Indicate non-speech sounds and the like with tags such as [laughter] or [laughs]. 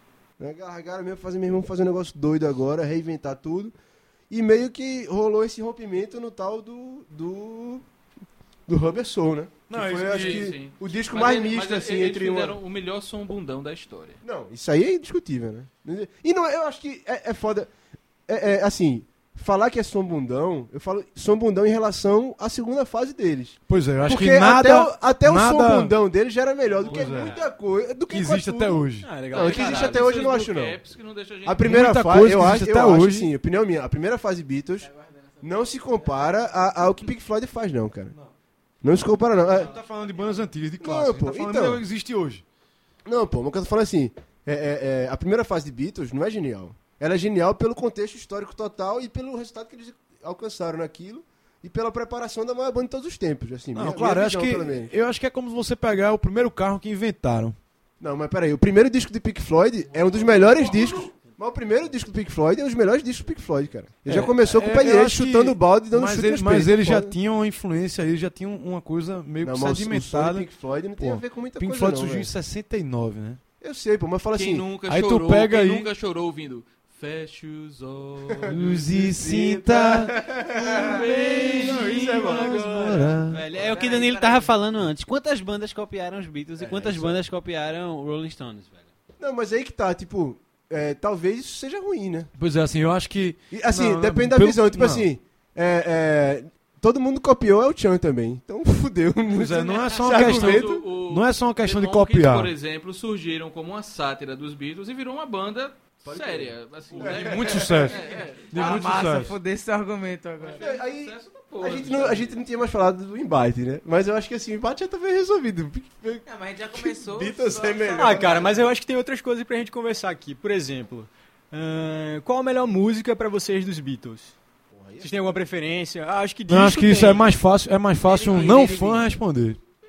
Né? Largaram mesmo, fazer, meu irmão, fazer um negócio doido agora, reinventar tudo. E meio que rolou esse rompimento no tal do. do. do Rubber Soul, né? Não, que foi, isso- acho que, sim, sim. o disco Mas mais ele- misto, mas assim, eles entre uma... fizeram o melhor som bundão da história. Não, isso aí é indiscutível, né? E não, eu acho que é, é foda. É, é, assim, falar que é som bundão, eu falo som bundão em relação à segunda fase deles. Pois é, eu acho Porque que nada. até o, até o nada- som bundão deles já era melhor do que Pois é. muita coisa. Do que que existe quase até tudo. hoje. Ah, legal. É Não, o que existe Caralho, é até hoje eu não esses acho, não. bluecaps que não deixam a gente- A primeira Muita fase, coisa eu que acho, existe eu até acho hoje. sim, opinião minha, a primeira fase Beatles não se compara a- ao que Pink Floyd faz, não, cara. Não se compara, não. É, tá falando de bandas antigas, de Não, clássicos. pô, tá falando então. do que existe hoje. Não, pô, mas o que eu tô falando assim, é, é, é, a primeira fase de Beatles não é genial. Ela é genial pelo contexto histórico total e pelo resultado que eles alcançaram naquilo e pela preparação da maior banda de todos os tempos, assim. Não, minha- claro, minha eu acho, visão, que, pelo menos. eu acho que é como você pegar o primeiro carro que inventaram. Não, mas peraí, o primeiro disco de Pink Floyd é um dos melhores discos... Mas Mas o primeiro disco do Pink Floyd é um dos melhores discos do Pink Floyd, cara. Ele É, já começou com o é, pé eu direito, acho que- chutando o balde e dando mas chute ele, nos mas peitos. eles já Foda. tinham uma influência, eles já tinham uma coisa meio Não, que mas o som do sedimentada. Pink Floyd não tem Pô, a ver com muita Pink coisa, Floyd não, surgiu em velho. 69, né? Eu sei, pô, mas fala Quem assim... nunca aí tu chorou, pega quem aí- nunca chorou ouvindo Feche os olhos Luz e cinta. Não, isso é bom. Velho, é o que tá Danilo tava falando antes. Quantas bandas copiaram os Beatles e quantas bandas copiaram o Rolling Stones, velho? Não, mas aí que tá, tipo... é, talvez isso seja ruim, né? Pois é, assim, eu acho que. E, assim, Não, não, depende da pelo- visão. Tipo não. assim, é, é, todo mundo copiou El Chan também. Então [laughs] fudeu. Pois é, [laughs] não é só uma Sabe o questão. medo? O- o- Não é só uma questão The de Monkeys, copiar. por exemplo, surgiram como uma sátira dos Beatles e virou uma banda séria. É. Assim, né? Muito sucesso. É, De ah, muito massa, sucesso. fudeu esse argumento agora. É, Aí, sucesso da a porra. né? gente, não, a gente não tinha mais falado do embate, né? Mas eu acho que assim, o embate já tá bem resolvido. Não, mas a gente já começou. Beatles é melhor. [laughs] Ah, Tá, cara, mas eu acho que tem outras coisas pra gente conversar aqui. Por exemplo, ahn, qual a melhor música pra vocês dos Beatles? Vocês têm alguma preferência? Ah, acho que disco Eu acho que isso tem. é mais fácil, é mais fácil um não fã responder.